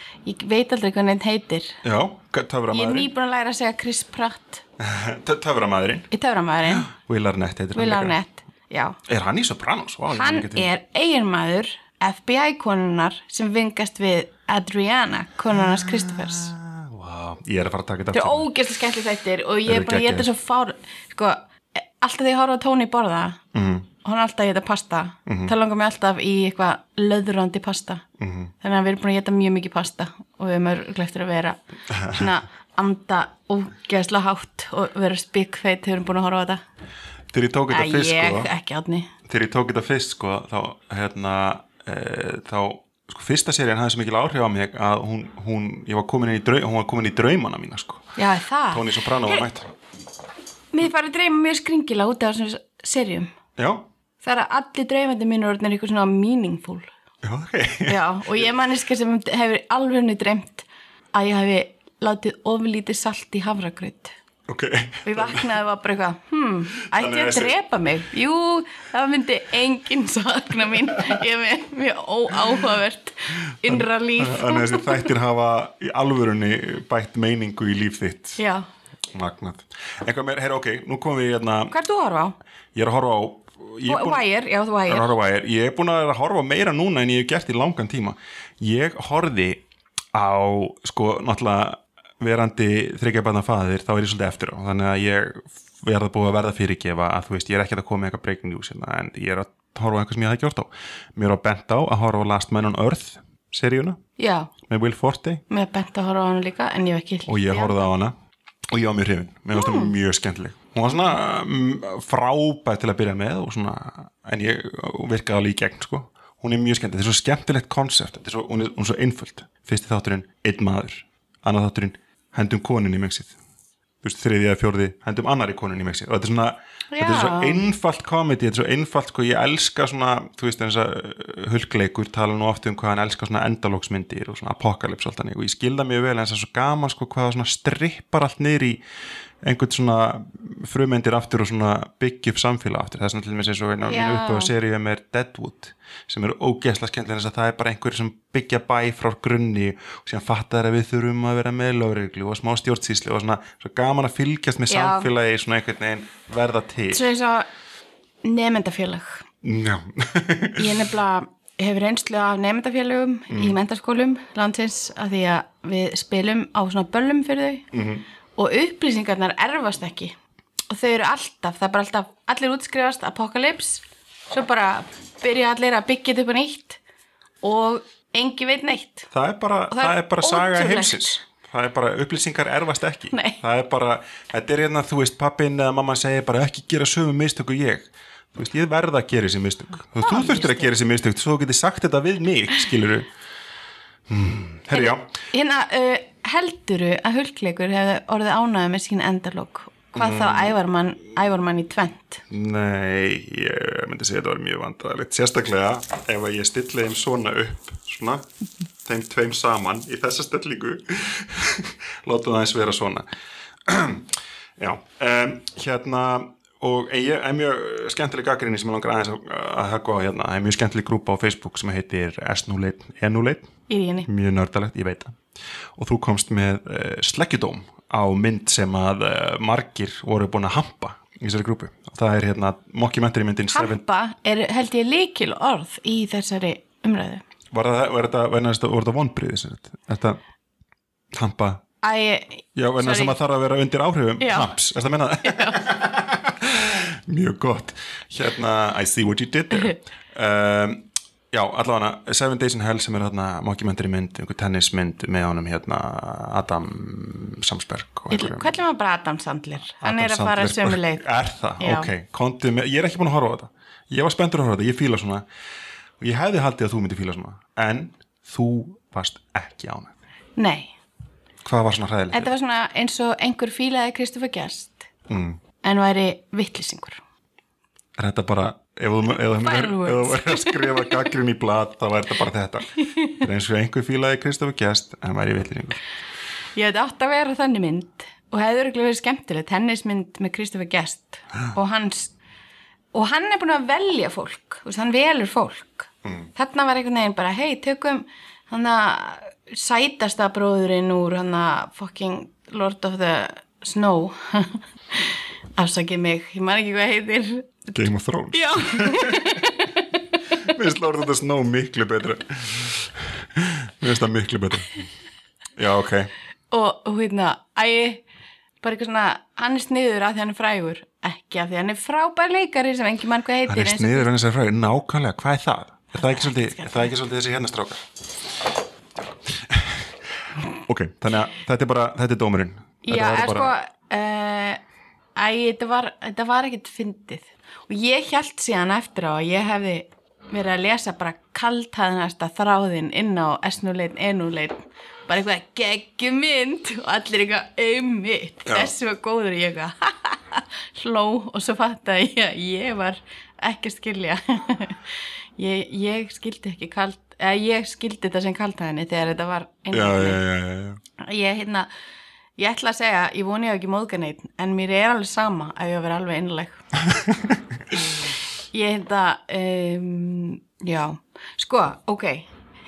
ég veit aldrei hvað neitt heitir Já, ég er töframæðurinn nýbúin að læra að segja Chris Pratt töframæðurinn, í töframæðurinn, Will Arnett heitir Will hann líka. Arnett já, er hann í Sopranos? Vá, ég Hann man ekki til. er eiginmaður FBI-konunar sem vingast við Adriana, Ah. konunarnas Kristoffers. Vá, ég er að fara að taka þetta Þetta er aftur. ógeðslega skemmtilegt þættir og ég Þeir er eru bara að geta geggjaðir. svo fár... Sko, eh, alltaf þegar ég horfa á Tóni borða, mm. Mhm. hann er alltaf að geta pasta. Það langar mig alltaf í eitthvað löðurandi pasta. Mhm. -hmm. Þannig að við erum búin að geta mjög mikið pasta og við erum örglega eftir að vera svona anda ógeðslega hátt og vera spikfeit þegar við erum búin að horfa á þetta. Þegar ég tók Æ, þetta fyrst ég sko ekki átni. þegar ég tók þetta fyrst sko, þá, hérna, e, þá sko, fyrsta serían hafði svo mikil áhrif á mig að hún, hún, ég var komin inn í, draum, hún var komin í draumana mína sko. Já, það. Tony Soprano var mætt Mér farið að dreyma mjög skringila út af þessum serjum. já, Það er að allir dreymandi mínur orðnir eitthvað svona meaningful. já, ok Já, og ég er manniska sem hefur alveg dreymt að ég hefi látið oflítið salt í hafragraut. ok, Og ég vaknaði og var bara eitthvað, hmm, ætti Þannig ég að að þessi- drepa mig? Jú, það myndi enginn sakna mín. Ég er með mjög óáhugavert innra líf. þannig að þessi þættir hafa í alvörunni bætt meiningu í líf þitt Já, magnað, eitthvað meir, herra ok nú komum við hérna, hvað er þú að horfa á? ég er að horfa á ég er búin- Wire, já, Ég er þú Wire. að horfa á Wire. Ég er búin að vera að horfa meira núna en ég hef gert í langan tíma. Ég horfi á, sko, náttúrulega verandi þryggjabarna faðir, þá er ég svolítið eftir á. Þannig að ég verða búið að verða fyrirgefa að þú veist, ég er ekki að koma með eitthvað breaking news hérna, en ég er að horfa á eitthvað sem ég hef ekki hort á. Mér var bent á að horfa á Last Man on Earth seríuna Já, með Will Forte mér er bent að horfa á hann líka, en ég hef ekki og ég hlustað. horfði á hana og ég var mjög hrifin, mér fannst hún mjög skemmtileg hún var svona mm, frábæð til að byrja með og svona, en ég virkaði alveg í gegn sko hún er mjög skemmtileg, þetta er svo skemmtilegt konsept þetta er svo, hún, er, hún er svo einföld, fyrsti þátturinn einn maður, annar þátturinn hendum konin í mengsið þú veist, þriði eða fjórði, hendum annari konin í mengsið og þetta er svona, þetta er svo Já. einfalt komedi, þetta er svo einfalt sko, ég elska svona, þú veist, eins að hulgleikur tala nú oft um hvað hann elska svona endalóksmyndir og svona apokalips og allt þannig og ég skilda mjög vel, en það er svo gaman sko hvað það svona strippar allt niður í einhvern svona frumendir aftur og svona byggja upp samfélag aftur, það er svona til dæmis eins og einu Já. upp á seríum er Deadwood sem eru ógeðslega skemmtilega þess að það er bara einhverjir sem byggja bæ frá grunni og síðan fattar að við þurfum að vera með lögreglu og smá stjórnsýslu og svona svo gaman að fylgjast með Já. samfélagi svona einhvern veginn verða til svo eins og nefndafélag Já, ég nefnilega hefur reynslu af nefndafélagum í mentaskólum landsins af því að við spilum á svona böllum fyrir þau og upplýsingarnar erfast ekki og þau eru alltaf, það er bara alltaf allir útskrifast apokalips svo bara byrja allir að byggja þetta upp á nýtt og engi veit neitt það er bara, Og það það er er bara saga ótrúlegt. heimsins það er bara, upplýsingar erfast ekki Nei. það er bara, þetta er hérna, þú veist pappin eða mamma segir bara ekki gera sömu mistök og ég þú veist, ég verða að gera þessi mistök og þú þurftir að gera þessi mistök svo þú getur sagt þetta við mig, skilur hmm. herri, já, Hérna, uh, helduru að hulkleikur hefði orðið ánæðu með sín endalók hvað þá ævar mann, ævar mann í tvent nei ég myndi segja þetta var mjög vandræðilegt sérstaklega ef að ég stilli þeim svona upp svona, þeim tveim saman í þessa stellingu látum það eins vera svona Já, um, hérna og ég ég er mjög skemmtileg gaggrinni sem ég langar aðeins að, að höggva á hérna það er mjög skemmtileg grúpa á Facebook sem heitir S01, E01 í ríðinni mjög nördalegt, ég veit það og þú komst með uh, sleggjudóm á mynd sem að uh, margir voru búin að hampa í þessari grúpu og það er hérna mockumentary myndin Seven- Hampa er held ég líkil orð í þessari umræðu var, það, var þetta, var þetta, var þetta vonbrið þetta hampa Æ, Já, en það Sorry. sem að þarf að vera undir áhrifum Já. Hamps, er það að menna það? Mjög gott Hérna, I see what you did there um, Já, allavega Seven Days in Hell sem er hérna mockumentary mynd, einhver tennismynd með honum hérna Adam Samsberg og Ég- einhverjum. Hvernig var bara Adam Sandler? Hann Adam er að fara Sandler. sko. sömu leið. Er það, Já. ok, kontu með, ég er ekki búin að horfa á þetta Ég var spenntur að horfa á þetta, ég fíla svona og ég hefði haldið að þú myndi fíla svona en þú varst ekki ánægð Nei, Hvað var svona hræðilegt? þetta var svona eins og einhver fílaði Kristoffer Gjast mm. en væri vittlisingur. er þetta bara ef þú ef þú- ef Fireworks. þú verður að skrifa gaggrin í blad þá er þetta bara þetta það er eins og einhver fílaði Kristofur Gjast en væri villingur Ég hefði átt að vera þannig mynd og hefði örgulega verið skemmtilegt tennismynd með Kristoffer Gjast Ah. og hans og hann er búin að velja fólk þú veist, hann velur fólk Mm. þarna var einhvern veginn bara, hei, tökum hann að sætasta bróðurinn úr hann að fucking Lord of the Snow afsakið mig, ég man ekki hvað heitir Game of Thrones Já. mér finnst Lord of the Snow miklu betra mér finnst það miklu betra já ok og og hérna, æ, bara eitthvað svona, hann er sniður af því hann er frægur, ekki af því hann er frábær leikari sem engin mann hvað heitir. hann er eins og- sniður hann er sér fræður nákvæmlega hvað er það? er það ekki svolítið, er það ekki svolítið þessi hérna strákar? ok, þannig að þetta er bara þetta er dómurinn Þetta Já, var er sko, uh, æ, þetta var, þetta var ekkit fyndið. Og ég held síðan eftir á að ég hefði verið að lesa bara kaltaðnasta þráðinn inn á S-nuleitn, E-nuleitn, bara eitthvað geggjumynd og allir eitthvað auðmynd, þessi var góður og ég eitthvað hló og svo fattaði ég að ég var ekki að skilja. ég, ég skildi ekki kalt, eða ég skildi þetta sem kaltaðinni þegar þetta var inn já, á já, já, já, já. ég, hérna, ég ætla að segja, ég voni ég á ekki móðganeit en mér er alveg sama ef ég á að vera alveg innleg ég hérna um, já, sko, ok